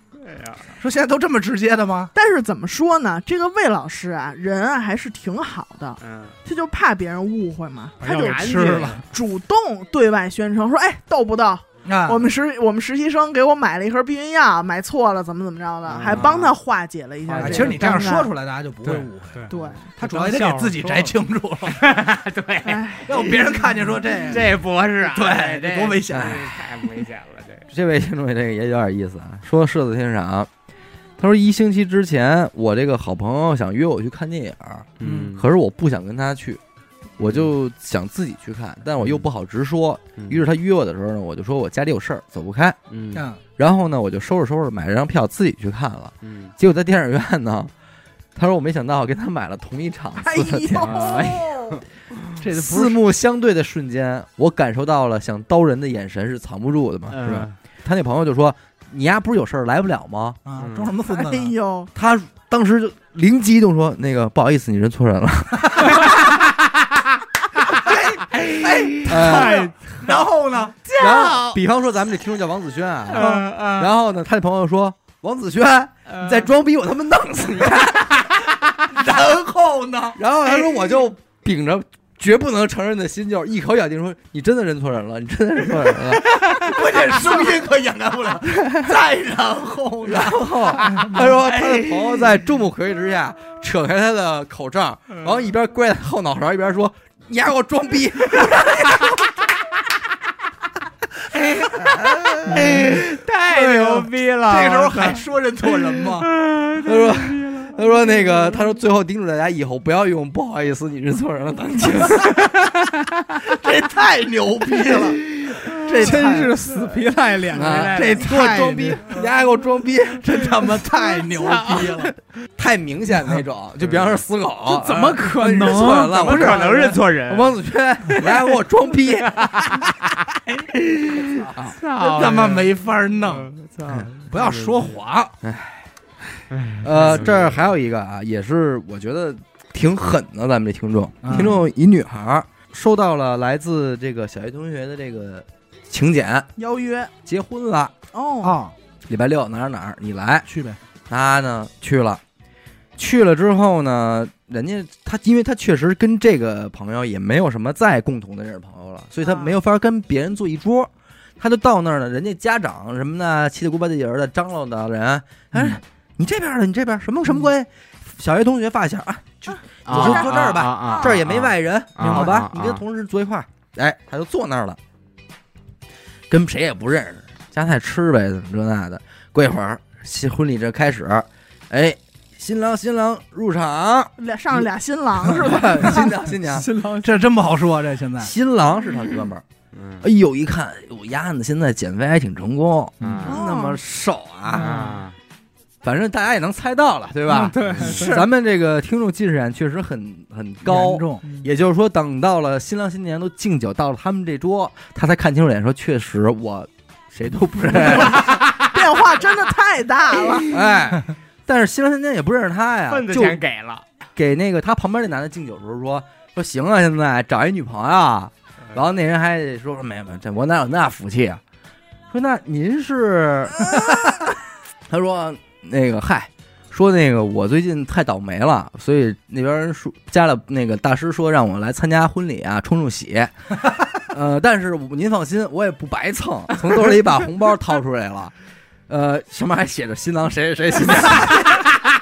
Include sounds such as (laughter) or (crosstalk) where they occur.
说现在都这么直接的吗？但是怎么说呢？这个魏老师啊，人啊还是挺好的，嗯，他就怕别人误会嘛，他就吃了。主动对外宣称说：“哎，逗不逗？啊，我们实我们实习生给我买了一盒避孕药，买错了，怎么怎么着的，还帮他化解了一下啊这个。其实你这样说出来，大家就不会误会。对，对，他主要也得给自己摘清楚。了，(laughs) 对，哎，要不别人看见说这 (laughs) 这博士啊，对这多危险啊。太危险了，这。这位听众这个也有点意思啊，说射子天赏，他说一星期之前，我这个好朋友想约我去看电影，嗯可是我不想跟他去，我就想自己去看，但我又不好直说。于是他约我的时候呢，我就说我家里有事儿，走不开。嗯嗯，然后呢，我就收拾收拾买了张票自己去看了。嗯 (laughs) 结果在电影院呢，他说我没想到跟他买了同一场的电影。(laughs) 呦，这四目相对的瞬间，我感受到了想刀人的眼神是藏不住的嘛，嗯是吧？他那朋友就说：“你丫不是有事儿来不了吗啊，嗯装什么孙子哎呢？呦，？”他当时就灵机一动说：“那个不好意思，你认错人了。哎，哎，然后呢？然后，比方说咱们这听众叫王子轩啊，嗯嗯然后呢，他的朋友说：“王子轩，你再装逼，我他妈弄死你！”然后呢？然后他说：“我就秉着绝不能承认的心，就是一口咬定说你真的认错人了，你真的认错人了。(laughs) 关键声音可掩盖不了。再然后？然后 (laughs) 他说他的朋友在众目睽睽之下扯开他的口罩，然后一边跪在后脑勺，一边说：“ (laughs) 你还给我装逼！”太牛逼了！这个时候还说认错人吗？他说：“他说那个，他说最后叮嘱大家以后不要用不好意思，你认错人了当警。(laughs) 这太牛逼了！这真是死皮赖脸的。啊这给我太装逼，你还给我装逼，真他妈太牛逼了！太明显那种。(laughs) 就比方说死狗，这怎么可能认错人了？不是怎么可能认错人？王子轩，你还给我装逼？(laughs) 真他妈没法弄，不要说谎。(laughs) 呃，这儿还有一个啊，也是我觉得挺狠的，咱们这听众，嗯听众一女孩儿收到了来自这个小学同学的这个请柬，邀约。结婚了，哦，啊，礼拜六哪儿哪儿你来，去呗。他呢去了，去了之后呢，人家他因为他确实跟这个朋友也没有什么再共同的认识朋友了，所以他啊。没有法跟别人坐一桌。他就到那儿了，人家家长什么的，七里姑八地人的张罗的人，哎，嗯你这边的，你这边什么什么关？系？小学同学发小啊，就啊就坐这儿。吧啊啊啊这儿也没外人，啊好吧？啊？你跟同事坐一块儿，哎，他就坐那儿了，跟谁也不认识，夹菜吃呗，怎么这那的。过一会儿，新婚礼这开始，哎，新郎新郎入场，俩上了俩新郎 (laughs) 是吧？新娘新娘，(laughs) 新郎这真不好说，这现在。新郎是他哥们儿。嗯。哎呦，一看，我丫子现在减肥还挺成功，嗯。那么瘦啊，啊，反正大家也能猜到了，对吧？对，咱们这个听众近视眼确实很很高严，重，也就是说，等到了新郎新娘都敬酒到了他们这桌，他才看清楚脸，说：“确实我谁都不认识。(laughs) 变化真的太大了。”哎，但是新郎新娘也不认识他呀份，子就钱给了，给那个他旁边那男的敬酒的时候说：“说行啊，现在找一女朋友。”然后那人还得说：“没有没有，这我哪有那福气啊？”说：“那您是？” (laughs) 他说：“那个嗨。”说那个我最近太倒霉了，所以那边说加了那个大师说让我来参加婚礼啊，冲冲喜。(laughs) 呃，但是您放心，我也不白蹭，从兜里把红包掏出来了，呃，上面还写着新郎谁谁谁新娘，